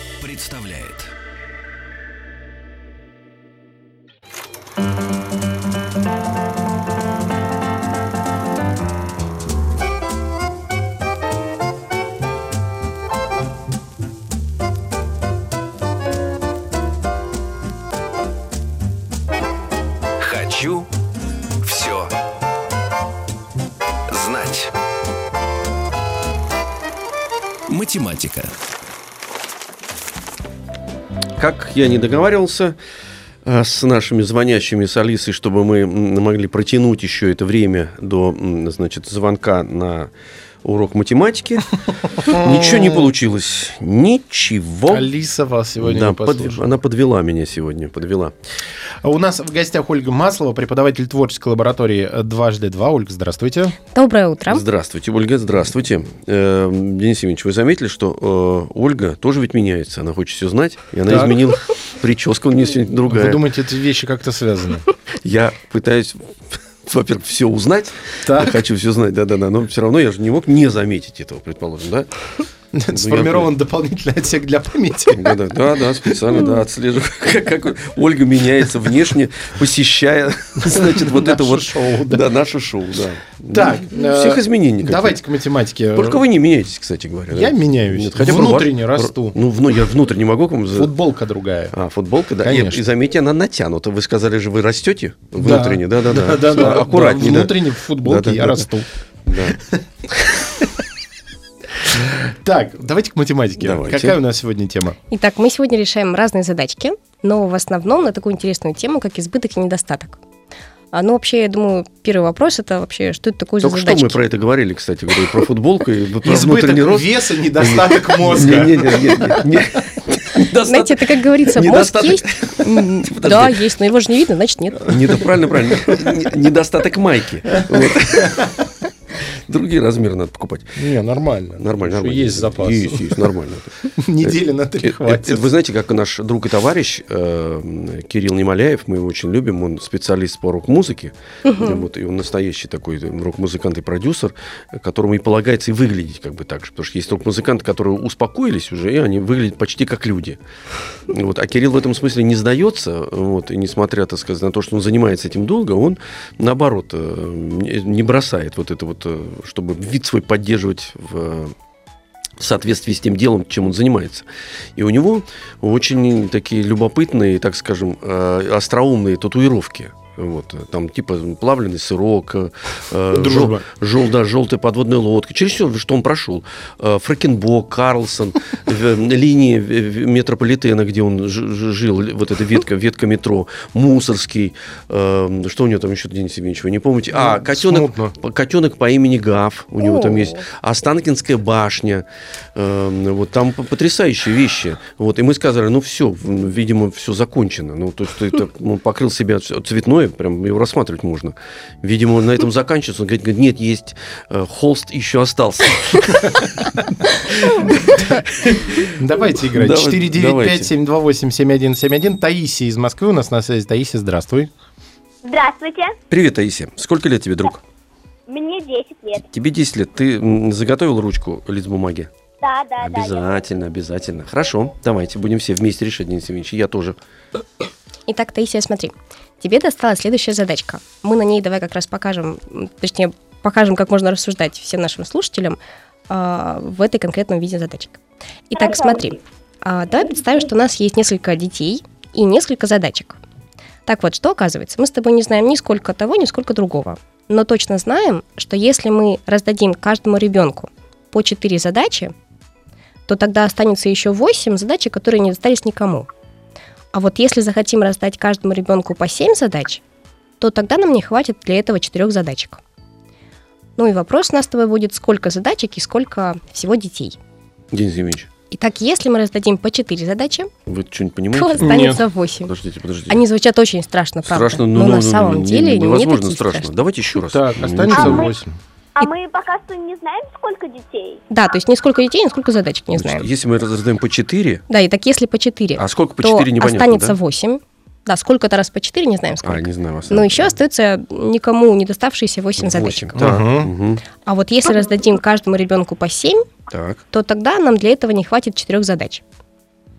представляет. Хочу все знать. Математика. Как я не договаривался э, с нашими звонящими, с Алисой, чтобы мы м, могли протянуть еще это время до, м, значит, звонка на урок математики, ничего не получилось. Ничего. Алиса вас сегодня Да, не под- послушала. она подвела меня сегодня, подвела. А У нас в гостях Ольга Маслова, преподаватель творческой лаборатории э, «Дважды два». Ольга, здравствуйте. Доброе утро. Здравствуйте, Ольга, здравствуйте. Э, Денис Евгеньевич, вы заметили, что э, Ольга тоже ведь меняется, она хочет все знать, и она Так. изменила прическу, у нее сегодня Вы другая. думаете, эти вещи как-то связаны? Я пытаюсь, во-первых, все узнать. Так. Я хочу все знать, да-да-да. Но все равно я же не мог не заметить этого, предположим, да? Ну, Сформирован дополнительный отсек для памяти. Да-да, да-да, специально, да, отслежу, как, как Ольга меняется внешне, посещая, значит, вот это Наше вот... шоу, да. да. наше шоу, да. Так, Ну, всех э, изменений никаких. Давайте к математике. Только вы не меняетесь, кстати говоря. Я меняюсь. бы Внутренне ваш- расту. Ну, вну- я внутренне могу к вам... за- Футболка другая. А, футболка, да. И, Конечно. и заметьте, она натянута. Вы сказали же, вы растете внутренне, да, да, А, да. Да, да, Аккуратнее. да. Внутренне в футболке Да-да-да. я расту. Да. Так, давайте к математике. Давайте. Какая у нас сегодня тема? Итак, мы сегодня решаем разные задачки, но в основном на такую интересную тему, как избыток и недостаток. А, ну, вообще, я думаю, первый вопрос это вообще, что это такое Только за что задачки? мы про это говорили, кстати, говорю, про футболку и про внутренний Избыток рост. веса, недостаток мозга. Не-не-не. Знаете, это как говорится, мозг Недостаток. есть. М, Да, есть, но его же не видно, значит нет. Не, да, правильно, правильно. Не- Недостаток майки. Вот. Другие размеры надо покупать. Не, нормально. Нормально, Еще нормально. Есть запас. Есть, есть, нормально. Недели на Э, три э, хватит. Вы знаете, как наш друг и товарищ э, м, Кирилл Немоляев, мы его очень любим, он специалист по рок-музыке, вот, и он настоящий такой э, рок-музыкант и продюсер, э, которому и полагается и выглядеть как бы так же, потому что есть рок-музыканты, которые успокоились уже, и они выглядят почти как люди. Вот, а Кирилл в этом смысле не сдается, вот, и несмотря, так сказать, на то, что он занимается этим долго, он, наоборот, э, не не бросает вот это вот, э, чтобы вид свой поддерживать в э, в соответствии с тем делом, чем он занимается. И у него очень такие любопытные, так скажем, э, остроумные татуировки. Вот, э, там типа плавленый сырок, э, э, Дружба. жел- да, желтая подводная лодка. Через все, что он прошел. Э, Фрэкенбок, Карлсон, э, линии э, в- метрополитена, где он ж- ж- жил, л- вот эта ветка, ветка метро, Мусорский. э, Что у него там еще, Денис Евгеньевич, вы не помните? А, Ну, котенок, смутно. котенок по имени Гав у него там О. есть. Останкинская башня. эм, Вот там п- потрясающие вещи. Вот, и мы сказали, ну все, видимо, все закончено. Ну, то есть ты так, ну, покрыл себя ц- цветное, прям его рассматривать можно. Видимо, он на этом заканчивается. Он говорит, говорит, нет, есть э, холст еще остался. Давайте играть. Давай- 495-728-7171. Таисия из Москвы у нас на связи. Таисия, здравствуй. Здравствуйте, Привет, Таисия. Сколько лет тебе, друг? мне 10 лет. Тебе 10 лет. Ты м, заготовил ручку лист бумаги? Да, да, да. я- обязательно, обязательно. Хорошо, давайте будем все вместе решать, Денис Евгеньевич. и Я тоже. Итак, Таисия, смотри. Тебе досталась следующая задачка. Мы на ней давай как раз покажем, м, точнее, покажем, как можно рассуждать всем нашим слушателям а, в этой конкретном виде задачек. Итак, Хорошо. смотри. А, давай представим, что у нас есть несколько детей и несколько задачек. Так вот, что оказывается? Мы с тобой не знаем ни сколько того, ни сколько другого. Но точно знаем, что если мы раздадим каждому ребенку по 4 задачи, то тогда останется еще 8 задачек, которые не достались никому. А вот если захотим раздать каждому ребенку по 7 задач, то тогда нам не хватит для этого 4 задачек. Ну и вопрос у нас с тобой будет, сколько задачек и сколько всего детей. Денис Евгеньевич, Итак, если мы раздадим по 4 задачи, вы что-нибудь то понимаете? останется 8. Подождите, подождите. Они звучат очень страшно, правда. Страшно, ну, но ну, на ну, самом ну, не- деле не невозможно такие страшно. страшные. Давайте еще раз. Так, Ну, останется А мы- 8. А мы пока что не знаем, сколько детей. Да, то есть не сколько детей, ни сколько задачек не Значит, знаем. Если мы раздаем по 4, Да, и так если по 4, а сколько по то 4 непонятно, останется да? 8. Да, сколько-то раз по 4, не знаем А, сколько. не знаю вас. Но еще остаются никому не доставшиеся 8 Ну, задачек. Восемь. Да, Мгм. мгм. А вот если раздадим каждому ребенку по 7, Так. то тогда нам для этого не хватит 4 задач.